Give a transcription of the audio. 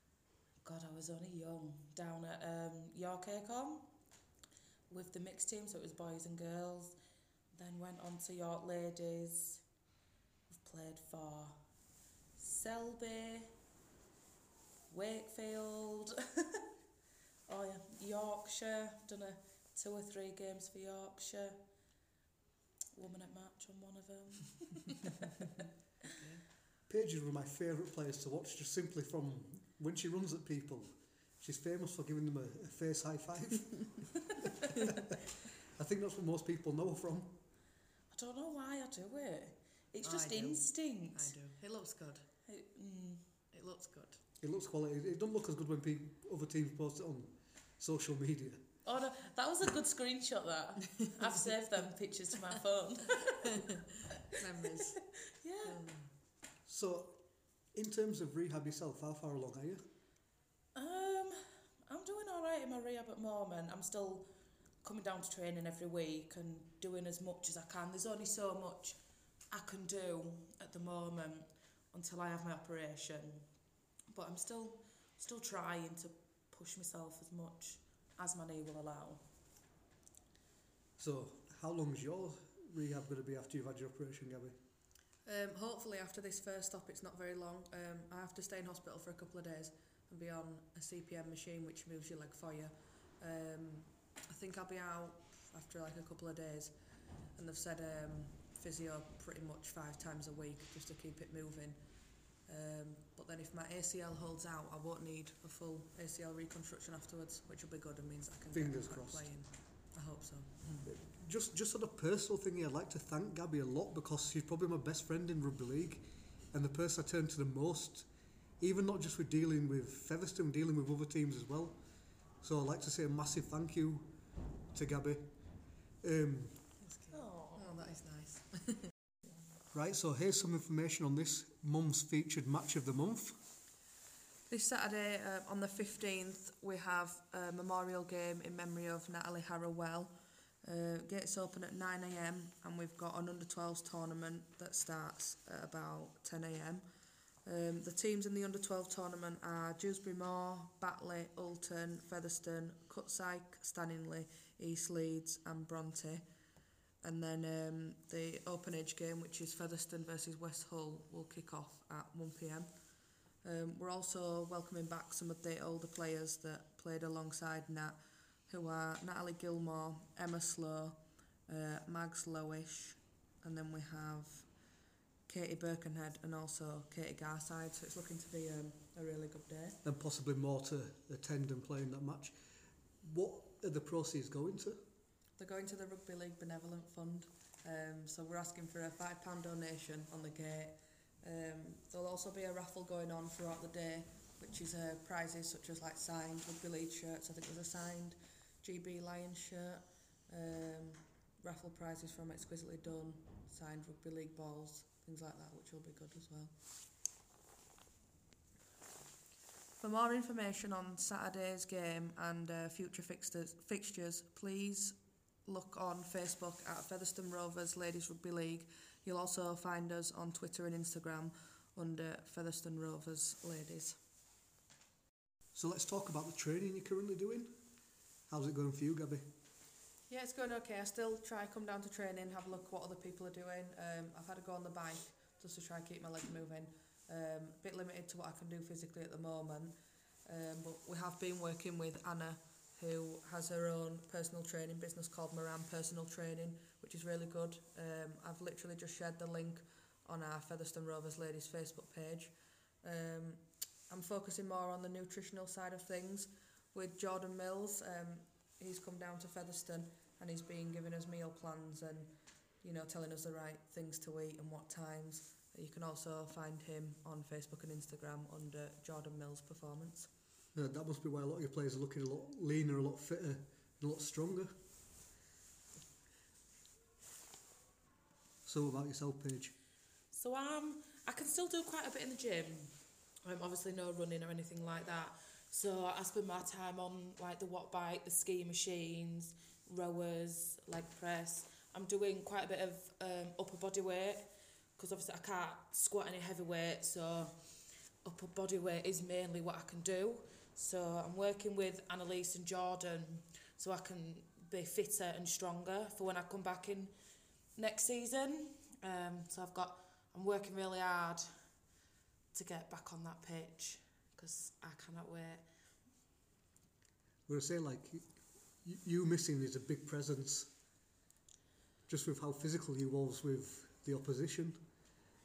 God, I was only young, down at um, York Acorn with the mixed team, so it was boys and girls. Then went on to York Ladies. We've played for Selby, Wakefield, oh yeah, Yorkshire. Done a two or three games for Yorkshire. Woman at match on one of them. Paige is one of my favourite players to watch, just simply from when she runs at people. She's famous for giving them a, a face high five. I think that's what most people know her from. I don't know why I do it. It's I just do. instinct. I do. It looks good. It, mm, It looks good. It looks quality. It doesn't look as good when people, other teams post it on social media. oh no, that was a good screenshot. That I've saved them pictures to my phone. Memories. yeah. So, in terms of rehab yourself, how far along are you? Um, I'm doing all right in my rehab at the moment. I'm still coming down to training every week and doing as much as I can. There's only so much I can do at the moment until I have my operation. But I'm still still trying to push myself as much as my knee will allow. So, how long's your rehab going to be after you've had your operation, Gabby? Um, hopefully, after this first stop, it's not very long. Um, I have to stay in hospital for a couple of days and be on a CPM machine which moves your leg for you. Um, I think I'll be out after like a couple of days, and they've said um, physio pretty much five times a week just to keep it moving. Um, but then if my ACL holds out, I won't need a full ACL reconstruction afterwards, which will be good and means I can Fingers get back crossed. playing. I hope so. Just, just on a personal thing, here, I'd like to thank Gabby a lot because she's probably my best friend in rugby league, and the person I turn to the most, even not just with dealing with Featherstone, dealing with other teams as well. So I'd like to say a massive thank you to Gabby. Um, Oh, Oh, that is nice. Right, so here's some information on this month's featured match of the month. This Saturday, uh, on the 15th, we have a memorial game in memory of Natalie Harrowell. Uh, gates open at 9am and we've got an under 12s tournament that starts at about 10am. Um, the teams in the under 12 tournament are Dewsbury Moor, Batley, Oulton, Featherstone, Cutsyke, Stanningley, East Leeds and Bronte. And then um, the open age game, which is Featherstone versus West Hull, will kick off at 1pm. Um, we're also welcoming back some of the older players that played alongside Nat, who are Natalie Gilmore, Emma Slow, uh, Mags Lowish, and then we have Katie Birkenhead and also Katie Garside. So it's looking to be um, a really good day. and possibly more to attend and play in that match. What are the proceeds going to? They're going to the Rugby League Benevolent Fund. Um, so we're asking for a £5 donation on the gate. Um, there'll also be a raffle going on throughout the day, which is uh, prizes such as like signed Rugby League shirts. I think there's a signed GB Lions shirt. Um, raffle prizes from Exquisitely Done, signed Rugby League balls, things like that, which will be good as well. For more information on Saturday's game and uh, future fixtures, fixtures, please look on Facebook at Featherstone Rovers Ladies Rugby League. You'll also find us on Twitter and Instagram under Featherstone Rovers Ladies. So let's talk about the training you're currently doing. How's it going for you, Gabby? Yeah, it's going okay. I still try come down to training, have a look what other people are doing. Um, I've had to go on the bike just to try and keep my legs moving. Um, a bit limited to what I can do physically at the moment, um, but we have been working with Anna, who has her own personal training business called Moran Personal Training, which is really good. Um, I've literally just shared the link on our Featherstone Rovers Ladies Facebook page. Um, I'm focusing more on the nutritional side of things with Jordan Mills. Um, he's come down to Featherstone and he's been giving us meal plans and you know telling us the right things to eat and what times. You can also find him on Facebook and Instagram under Jordan Mills Performance. Uh, that must be why a lot of your players are looking a lot leaner, a lot fitter, a lot stronger. So about yourself, Paige? So um, I can still do quite a bit in the gym. Um, obviously no running or anything like that. So I spend my time on like the watt bike, the ski machines, rowers, leg press. I'm doing quite a bit of um, upper body weight because obviously I can't squat any heavy weight. So upper body weight is mainly what I can do. So I'm working with Annalise and Jordan so I can be fitter and stronger for when I come back in next season. Um, so I've got, I'm working really hard to get back on that pitch because I cannot wait. To say, like, you, you missing is a big presence just with how physical you was with the opposition.